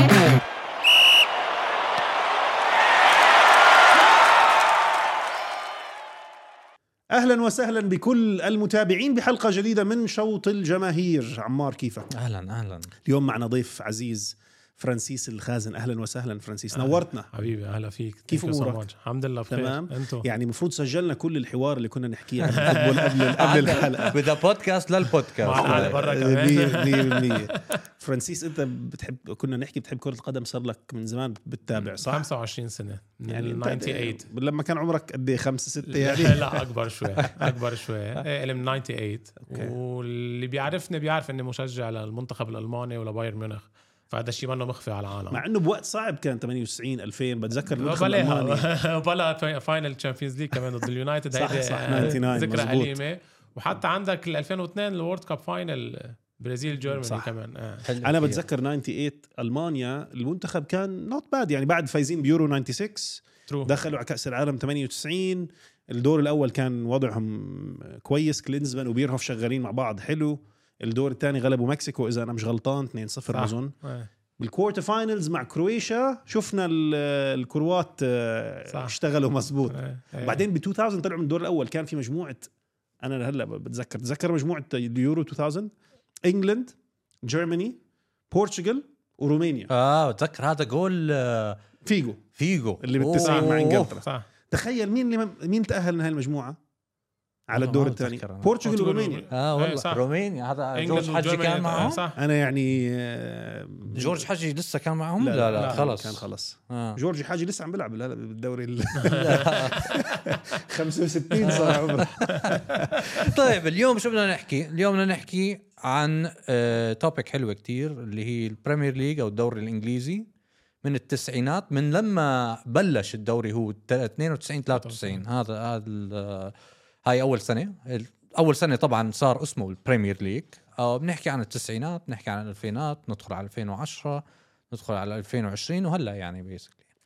اهلا وسهلا بكل المتابعين بحلقه جديده من شوط الجماهير عمار كيفك اهلا اهلا اليوم معنا ضيف عزيز فرانسيس الخازن اهلا وسهلا فرانسيس نورتنا حبيبي اهلا فيك كيف Thank you so أمورك؟ much. الحمد لله بخير تمام انتم يعني المفروض سجلنا كل الحوار اللي كنا نحكيه عن الفوتبول قبل قبل الحلقه بذا بودكاست للبودكاست مع العالم. برا آه، كمان. 100% فرانسيس انت بتحب كنا نحكي بتحب كره القدم صار لك من زمان بتتابع صح 25 سنه من يعني يعني أنت 98 لما كان عمرك قد ايه خمسة ستة لا, يعني لا اكبر شوي اكبر شوي إيه، انا من 98 واللي بيعرفني بيعرف اني مشجع للمنتخب الالماني ولبايرن ميونخ فهذا الشيء منه مخفي على العالم مع انه بوقت صعب كان 98 2000 بتذكر المنتخب الالماني بلا بلا في- فاينل تشامبيونز ليج كمان ضد اليونايتد صح، هيدي صح، 99 ذكرى مزبوط. أليمة وحتى عندك ال 2002 الورد كاب فاينل برازيل جيرماني صح. كمان آه. انا طيب. بتذكر 98 المانيا المنتخب كان نوت باد يعني بعد فايزين بيورو 96 ترو دخلوا على كاس العالم 98 الدور الاول كان وضعهم كويس كلينزمان وبيرهوف شغالين مع بعض حلو الدور الثاني غلبوا مكسيكو اذا انا مش غلطان 2-0 صح. اظن آه. بالكوارتر فاينلز مع كرواتيا شفنا ال- الكروات آه، صح. اشتغلوا مزبوط آه. آه. بعدين ب 2000 طلعوا من الدور الاول كان في مجموعه انا هلا بتذكر تذكر مجموعه اليورو 2000 انجلند جيرماني بورتوغال ورومانيا آه. اه بتذكر هذا جول آه، فيجو فيجو اللي بالتسعين مع أوه. إنجلترا. صح تخيل مين اللي مين تاهل من هالمجموعه على والله الدور ما الثاني بتذكر أنا. بورتوغال ورومانيا اه إيه، والله صح. رومانيا هذا إنجلند جورج حجي وجيرماني، كان آه، معهم صح انا يعني آه، جورج حجي لسه كان معهم لا لا, خلص كان خلص آه. جورج حاجي لسه عم بيلعب هلا بالدوري ال 65 صار عمره طيب اليوم شو بدنا نحكي؟ اليوم بدنا نحكي عن آه، توبيك حلوه كتير اللي هي البريمير ليج او الدوري الانجليزي من التسعينات من لما بلش الدوري هو ت- 92 93 هذا هذا ال- هاي اول سنه ال- اول سنه طبعا صار اسمه البريمير ليج آه، بنحكي عن التسعينات بنحكي عن الالفينات ندخل على 2010 ندخل على 2020 وهلا يعني بيسكلي